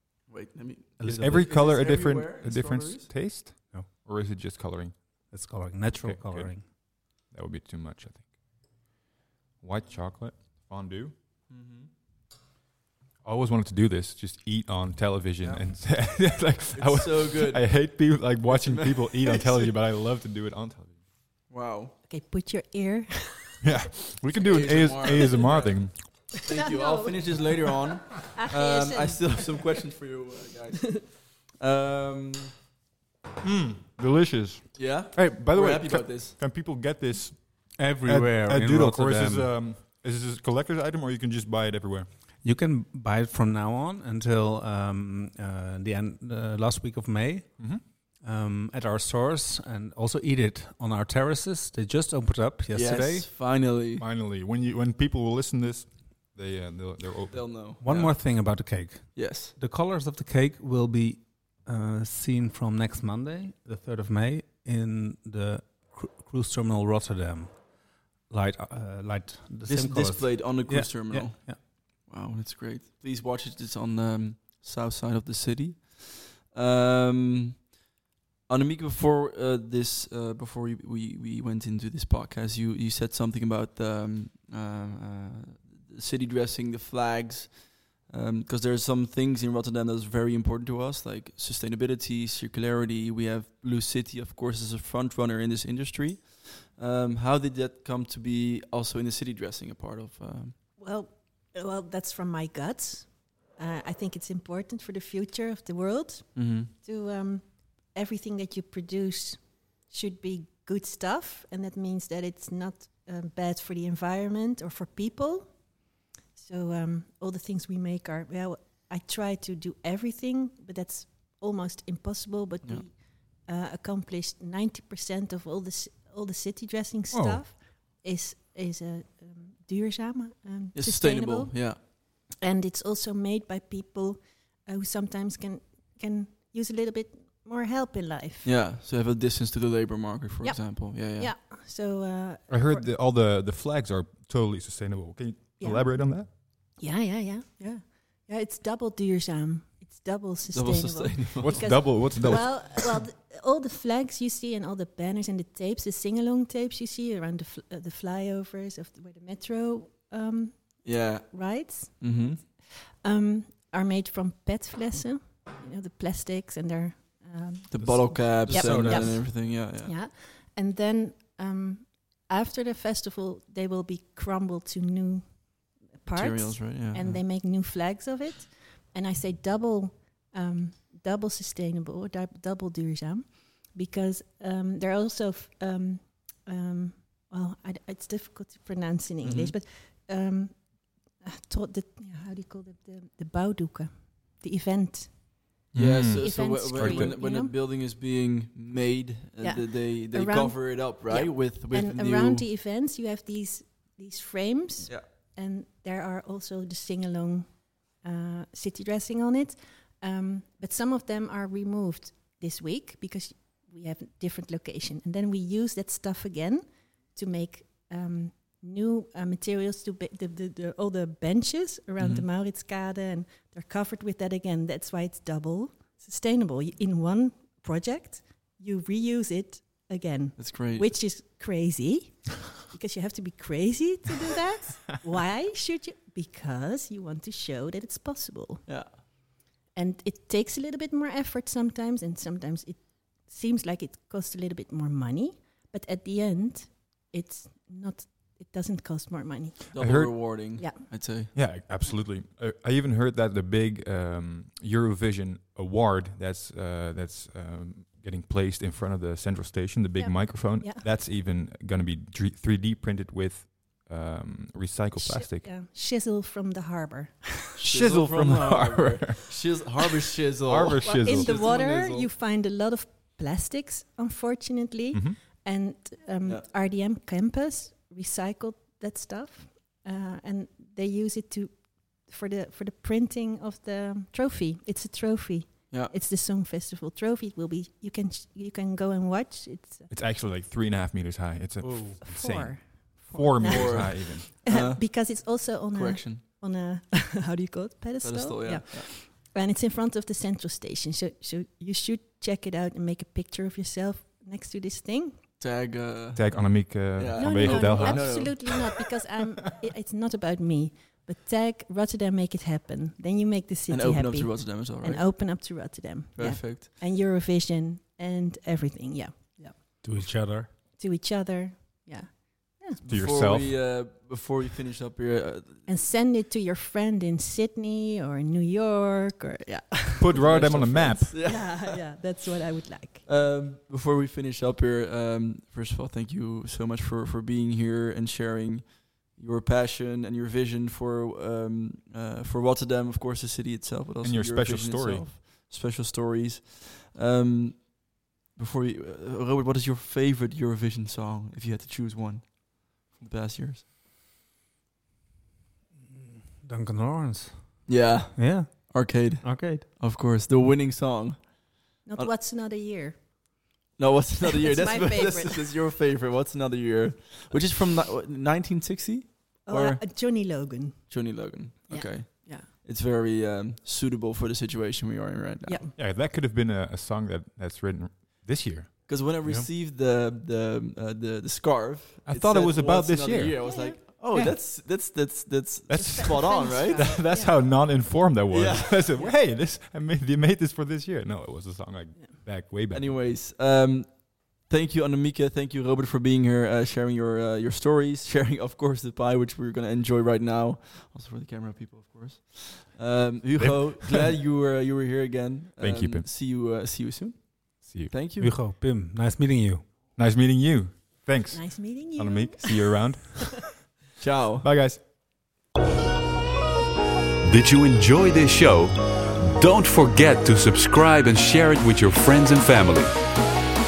Wait, let me. A Is little every bit. color Is a different everywhere, a different strawberries? taste? No. Or is it just coloring? It's coloring, natural Okay, good. coloring. That would be too much, I think. White chocolate fondue. Mm-hmm. I always wanted to do this. Just eat on television Yeah. and like It's I, wa- so good. I hate people like watching people eat on television, but I love to do it on television. wow. Okay, put your ear. Yeah, we can do an AS- ASMR. ASMR thing. Thank you. I'll finish this later on. Um, I still have some questions for you uh, guys. um, Mm, delicious. yeah. Hey, by the We're way, happy can, about this. can people get this Everywhere at, at in Dudok, or is Rotterdam. this, um, is this a collector's item, or you can just buy it everywhere? you can buy it from now on until um, uh, the end, uh, last week of May Mm-hmm. um, at our stores, and also eat it on our terraces. They just opened up yesterday. Yes, finally. Finally, when you when people will listen to this, they uh, they'll, they're open. They'll know. One Yeah. more thing about the cake: Yes. the colors of the cake will be uh, seen from next Monday, the third of May, in the cru- cruise terminal Rotterdam. Light, uh, light, the This same colors. displayed on the Yeah, cruise terminal. Yeah, yeah. Wow, that's great. Please watch it. It's on the um, south side of the city. Um, Annemiek, before uh, this, uh, before we, we we went into this podcast, you you said something about um, uh, uh, the city dressing, the flags. because there are some things in Rotterdam that's very important to us, like sustainability, circularity. We have Blue City, of course, as a front runner in this industry. Um, how did that come to be also in the city dressing a part of? Um, Well, well, that's from my guts. Uh, I think it's important for the future of the world mm-hmm. to um, everything that you produce should be good stuff, and that means that it's not um, bad for the environment or for people. So um, all the things we make are well. I try to do everything, but that's almost impossible. But Yeah. we uh, accomplished ninety percent of all the all the city dressing Oh. stuff is is a um, duurzame, um, Yeah, sustainable sustainable, yeah. and it's also made by people uh, who sometimes can can use a little bit more help in life. Yeah, so have a distance to the labor market, for Yeah. example. Yeah, yeah. Yeah. So uh, I heard that all the, the flags are totally sustainable. Can you Yeah. elaborate on that? Yeah, yeah, yeah, yeah, yeah. It's double duurzaam. It's double sustainable. Double sustainable. What's Because- double? What's double? Well, well, th- all the flags you see and all the banners and the tapes, the sing-along tapes you see around the fl- uh, the flyovers of the, where the metro um, yeah. rides Mm-hmm. um, are made from PET flessen. You know the plastics and they're um, The bottle caps Yep. and, and everything. Yeah, yeah. Yeah. And then um, after the festival, they will be crumbled to new parts, Materials, right? Yeah. and yeah. they make new flags of it. And I say double, um, double sustainable, or dou- double duurzaam, because um, they're also, f- um, um, well, I d it's difficult to pronounce in English, Mhm. but um, to- the, yeah, how do you call it? The, the bouwdoeken, the event. Yeah, Mm. so, so wh- screen, when, when, when a building is being made, uh, Yeah. th- they they Around- cover it up, right? Yeah. With with and new, around the events, you have these these frames yeah. And there are also the sing along uh, city dressing on it. Um, but some of them are removed this week because we have a different location. And then we use that stuff again to make um, new uh, materials to the, the, the, all the benches around the Mhm. Mauritskade and they're covered with that again. That's why it's double sustainable. Y- In one project, you reuse it again That's great. which is crazy because you have to be crazy to do that. Why should you? Because you want to show that it's possible. yeah. And it takes a little bit more effort sometimes, and sometimes it seems like it costs a little bit more money. But at the end, it's not. It doesn't cost more money. Double heard- rewarding. Yeah. I'd say. Yeah, absolutely. Uh, I even heard that the big um, Eurovision award that's uh, that's um, getting placed in front of the central station, the big Yeah. microphone, Yeah. that's even going to be three D printed with um, recycled Shi- plastic. yeah, Shizzle from the harbor. Shizzle from the harbor. Shiz- harbor shizzle. Harbor Well, in the water, you find a lot of plastics, unfortunately. Mhm. and um, Yeah. RDM campus recycled that stuff, uh, and they use it to for the for the printing of the trophy. It's a trophy. Yeah. It's the song festival trophy. It will be you can sh- you can go and watch. It's uh, It's actually like three and a half meters high. It's a insane. four. Four No. meters Four. high even. Uh, because it's also on a on a how do you call it pedestal? Pedestal. Yeah. yeah. and it's in front of the central station. So so you should check it out and make a picture of yourself next to this thing. Tag. Uh, Tag Annemiek uh, Yeah. van No, Wegen no, no, Delhaas. no. absolutely not. Because I'm. i- it's not about me. But tag Rotterdam, make it happen. Then you make the city and open happy. up to Rotterdam as well, right? and open up to Rotterdam. Yeah. Perfect. And Eurovision and everything. Yeah. Yeah. to each other. To each other. Yeah. To Before yourself. We, uh, before we finish up here, uh, And send it to your friend in Sydney or in New York or yeah. Put Rotterdam on the map. Yeah. yeah, yeah. That's what I would like. Um, before we finish up here, um, first of all, thank you so much for, for being here and sharing your passion and your vision for um, uh, for Rotterdam, of course, the city itself, but also your special vision story. itself. special stories. Um, before you, uh, Robert, what is your favorite Eurovision song if you had to choose one from the past years? Duncan Lawrence. Yeah, Yeah, Arcade, arcade. of course, the winning song. Not Uh, what's another year. No, what's another year? That's my that's, favorite. that's your favorite. What's another year? Which is from ni- 1960? Oh, Or- uh, Johnny Logan. Johnny Logan. Yeah. Okay. Yeah. It's very um, suitable for the situation we are in right now. Yeah. Yeah, that could have been a, a song that that's written this year. Because when I Yeah. received the the uh, the, the scarf, I thought it was about this another year." I was Yeah, like, Oh, Yeah. that's that's that's that's That's spot on, right? style. That's Yeah. how non-informed I was. Yeah. I said, "Hey, this I made they made this for this year." No, it was a song like Yeah. back way back. Anyways, um, thank you, Annemieke. Thank you, Robert, for being here, uh, sharing your uh, your stories, sharing, of course, the pie, which we're gonna enjoy right now, also for the camera people, of course. Um, Hugo, glad you were you were here again. Thank you, Um, Pim. See you uh, see you soon. See you. Thank you. Hugo, Pim, nice meeting you. Nice meeting you. Thanks, Nice meeting you. Annemiek. See you around. Ciao. Bye, guys. Did you enjoy this show? Don't forget to subscribe and share it with your friends and family.